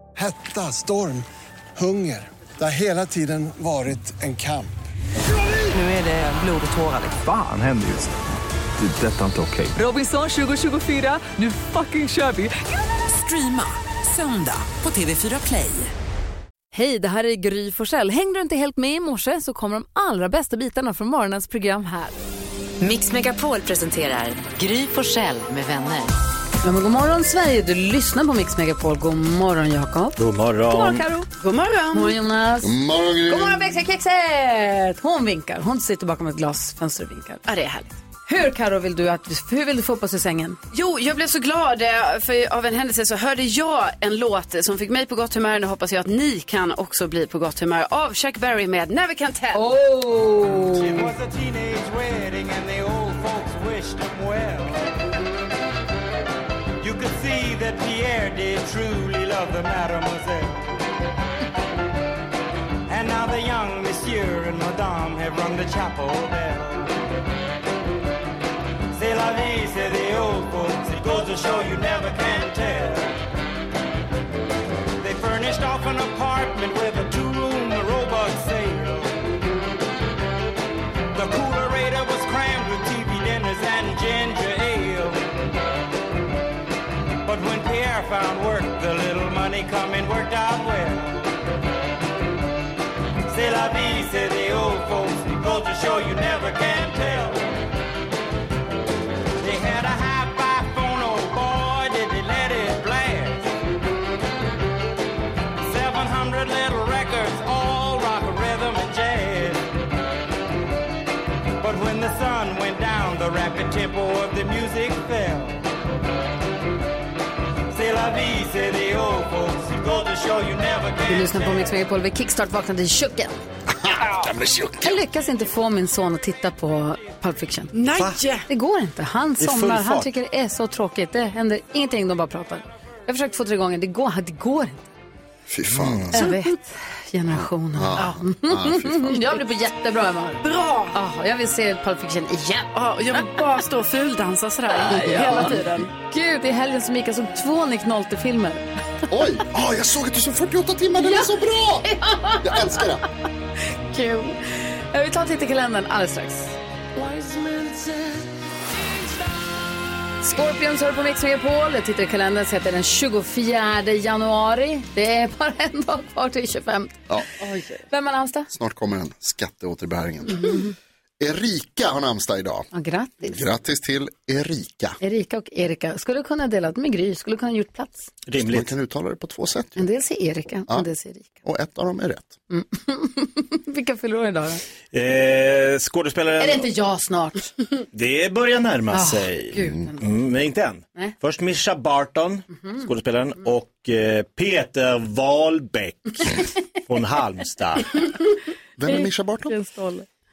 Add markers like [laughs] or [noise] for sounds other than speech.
Hetta, storm, hunger. Det har hela tiden varit en kamp. Nu är det blod och tårar. Fan händer just nu. Det. är Detta är inte okej. Robinson 2024, nu fucking kör vi! Streama söndag på TV4 Play. Hej, det här är Gry Forssell. Hängde du inte helt med i morse så kommer de allra bästa bitarna från morgonens program här. Mix Megapol presenterar Gry Forssell med vänner. Ja, men god morgon Sverige, du lyssnar på Mix Megapol. God morgon Jakob. God morgon. God morgon Karo. God morgon. God morgon Jonas. God morgon, Gry. God morgon växelkexet. Hon vinkar, hon sitter bakom ett glasfönster och vinkar. Ja, det är härligt. Hur Karo vill du att, hur vill du få upp oss ur sängen? Jo, jag blev så glad eh, för av en händelse så hörde jag en låt som fick mig på gott humör. Nu hoppas jag att ni kan också bli på gott humör av Chuck Berry med Never Can Tell. Oh! It was a teenage wedding and the old folks wished him well. You could see that Pierre did truly love the mademoiselle. And now the young monsieur and madame have rung the chapel bell. C'est la vie, say the old folks, it goes to show you never can tell. They furnished off an apartment with a two-room robot sale. The coolerator was crammed with TV dinners and ginger ale. But when Pierre found work, the little money coming worked out well. C'est la vie, said the old folks. It goes to show you never can tell. They had a hi-fi phone, oh boy, did they let it blast. 700 little records, all rock, rhythm, and jazz. But when the sun went down, the rapid tempo of the music fell. C'est la vie, say the old folks. It goes to show you never Du can lyssnar på Mix Megapol, vi kickstart vaknade i köket. Jag lyckas inte få min son att titta på Pulp Fiction. Nej! Det går inte. Han I full somnar, han fart. tycker det är så tråkigt. Det händer ingenting, de bara pratar. Jag har försökt två, tre gånger, det går, det går inte. Fy fan. Mm. Jag [laughs] vet. Generationen. Ja. Ja. Ja, fy [laughs] fan. jag blir på jättebra humör. Bra! Ja, jag vill se Pulp Fiction igen. Ja, och jag [laughs] vill bara stå och fuldansa sådär Ja. hela tiden. Gud, i helgen som gick jag såg två Nick Nolte-filmer. Oj! Ah, jag såg att du såg 48 timmar, den är så [laughs] bra! Jag älskar den. Kul. Eh, Vi tar en titt i kalendern alldeles strax. Scorpions hör på Mix Megapol. Jag tittar i kalendern så att det är den 24 januari. Det är bara en dag kvar till 25. Ja, Vem har namnsdag? snart kommer den, skatteåterbäringen. Erika har namnsdag idag. Mm. Ja, grattis. Grattis till Erika. Erika och Erika skulle kunna dela med Gry, skulle kunna gjort plats. Man kan uttala det på två sätt. ju. En del säger Erika, Ja. en del säger Erika. Och ett av dem är rätt. [laughs] Vilka förlorar idag då? Eh, skådespelaren, Är det inte jag snart? det börjar närma Ah, sig. gud. Mm, men inte än. Nej. Mhm. Mm. Först Mischa Barton, skådespelaren, och eh, Peter Wahlbeck från Halmstad. Vem är Mischa Barton?